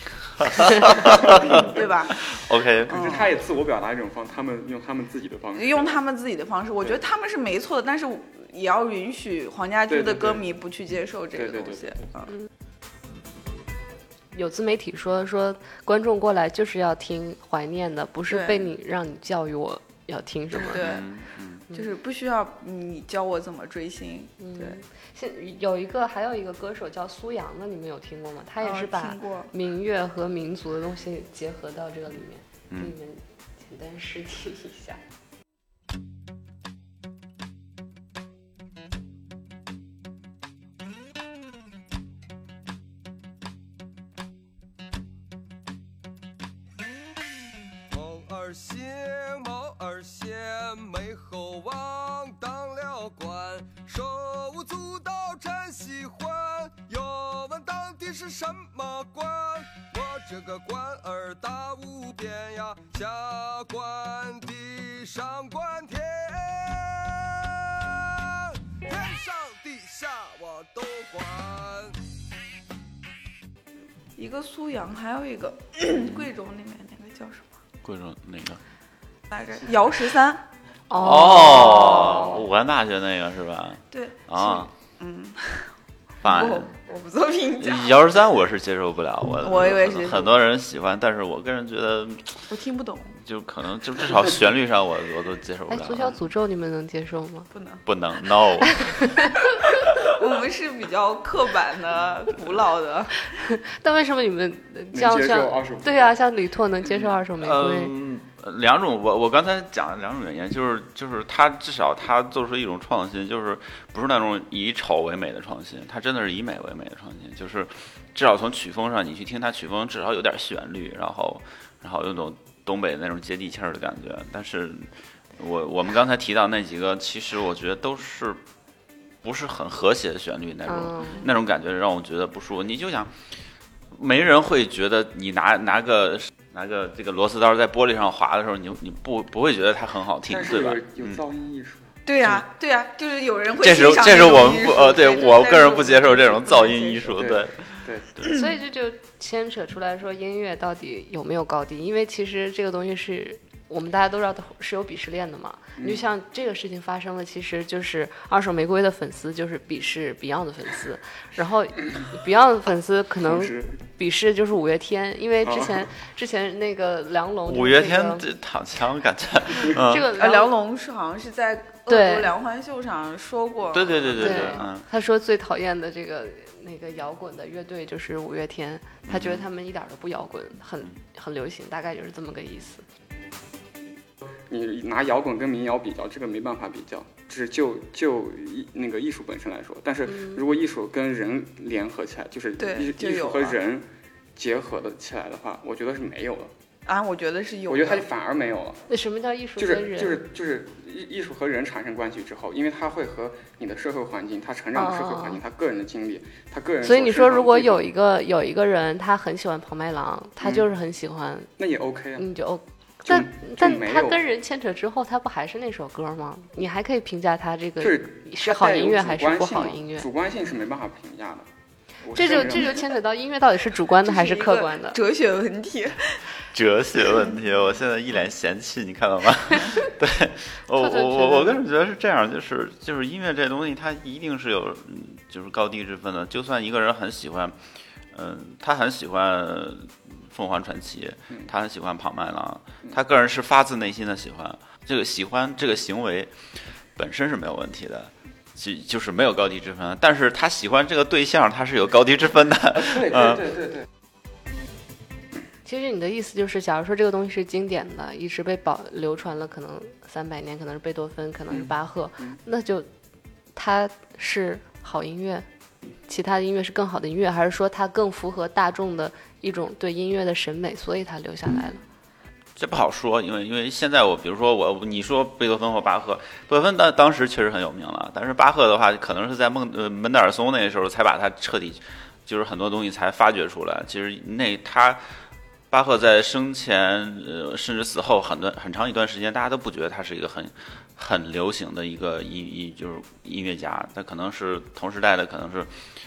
对吧？ OK，可是他也自我表达一种方，他们用他们自己的方式，用他们自己的方式，我觉得他们是没错的，但是也要允许黄家驹对的对对歌迷不去接受这对个对东对西对。嗯，有自媒体说说观众过来就是要听怀念的，不是对被你让你教育我要听什么。对，嗯嗯，就是不需要你教我怎么追星。嗯对，现有一个还有一个歌手叫苏阳的，你们有哦听过吗？他也嗯是把听过。民乐和民族的东西结合到这个里面，嗯给你们简单试听一下。猫儿行，猫儿闲，没猴王当了官，手舞足蹈真喜欢。要问当地是什么官？我这个官儿大无边呀，下关地，上关天，天上地下我都管。一个苏阳，还有一 个贵州那边那个叫什么贵州那个来着？姚十三。哦，武汉大学那个是吧？对，啊，哎嗯，反我我不做评价，幺十三我是接受不了，我我以为是很多人喜欢，但是我个人觉得我听不懂，就可能就至少旋律上我我都接受不哎，了，啊足球诅咒你们能接受吗？不能。不能 no，我们是比较刻板的、古老的。但为什么你们呃像接受像二手玫对啊，像李拓能接受二手玫瑰？嗯。两种，我我刚才讲的两种原因，就是就是他至少他做出一种创新，就是不是那种以丑为美的创新，他真的是以美为美的创新，就是至少从曲风上，你去听他曲风，至少有点旋律，然后然后有种东北那种接地气儿的感觉。但是我我们刚才提到那几个，其实我觉得都是不是很和谐的旋律那种、嗯，那种感觉让我觉得不舒服。你就想，没人会觉得你拿拿个拿个这个螺丝刀在玻璃上划的时候，你你不不会觉得它很好听但，是对吧？有有嗯，噪音艺术。对呀，对呀，就是有人会这是欣赏这是种我们艺不术呃，对对我但个是人不接受这种不能噪音接艺受术，对对，所以这就牵扯出来说音乐到底有没有高低？因为其实这个东西是我们大家都知道它是有鄙视链的嘛。嗯你就像这个事情发生了，其实就是二手玫瑰的粉丝就是鄙视 Beyond 的粉丝，然 后 Beyond 的粉丝可能同时鄙视就是五月天，因为之前之前那个梁龙哦五月天这个这啊躺 枪感觉，嗯这个呃，梁龙是好像是在恶对毒梁欢秀上说过，对对对对对嗯，他说最讨厌的这个那个摇滚的乐队就是五月天，他觉得嗯他们一点儿都不摇滚，很很流行，大概就是这么个意思。你拿摇滚跟民谣比较，这个没办法比较，只就就艺那个艺术本身来说。但是嗯如果艺术跟人联合起来，就是对艺就艺有术和了人结合的起来的话，我觉得是没有了。啊，我觉得是有我的。觉得他就反而没有了。那什么叫艺术就跟是人？就是就是艺艺术和人产生关系之后，因为它会和你的社会环境、他成长的社会环境、他个人的经历、他个人哦所以你说，身上的如果这种有一个有一个人，他很喜欢庞麦郎，他嗯就是很喜欢，那也 OK 啊，你就 O。就嗯但就但没他有跟人牵扯之后，他不还是那首歌吗？你还可以评价他这个就是是它好带有音乐主还是观不性好嘛音乐？主观性是没办法评价的。我这是就认这为就牵扯到音乐到底是主观的还这是一个客观的？哲学问题。哲学问题，我现在一脸嫌弃，你看到 吗？对我特特我觉得我我个人觉得是这样，就是就是音乐这东西，它一定是有嗯就是高低之分的。就算一个人很喜欢，嗯、他很喜欢凤凰传奇嗯，他很喜欢庞麦郎，嗯他个人是发自内心的喜欢，这个喜欢这个行为本身是没有问题的。就就是没有高低之分，但是他喜欢这个对象，他是有高低之分的。 对呃对对对对，其实你的意思就是，假如说这个东西是经典的，一直被保流传了，可能三百年，可能是贝多芬，可能是巴赫，嗯那就它是好音乐，其他的音乐是更好的音乐，还是说它更符合大众的一种对音乐的审美，所以它留下来了？这不好说，因为因为现在我比如说我你说贝多芬或巴赫，贝多芬当当时确实很有名了，但是巴赫的话，可能是在孟呃门德尔松那时候才把他彻底，就是很多东西才发掘出来。其实那他巴赫在生前呃甚至死后很段很长一段时间，大家都不觉得他是一个很很流行的一个音音就是音乐家，他可能是同时代的，可能是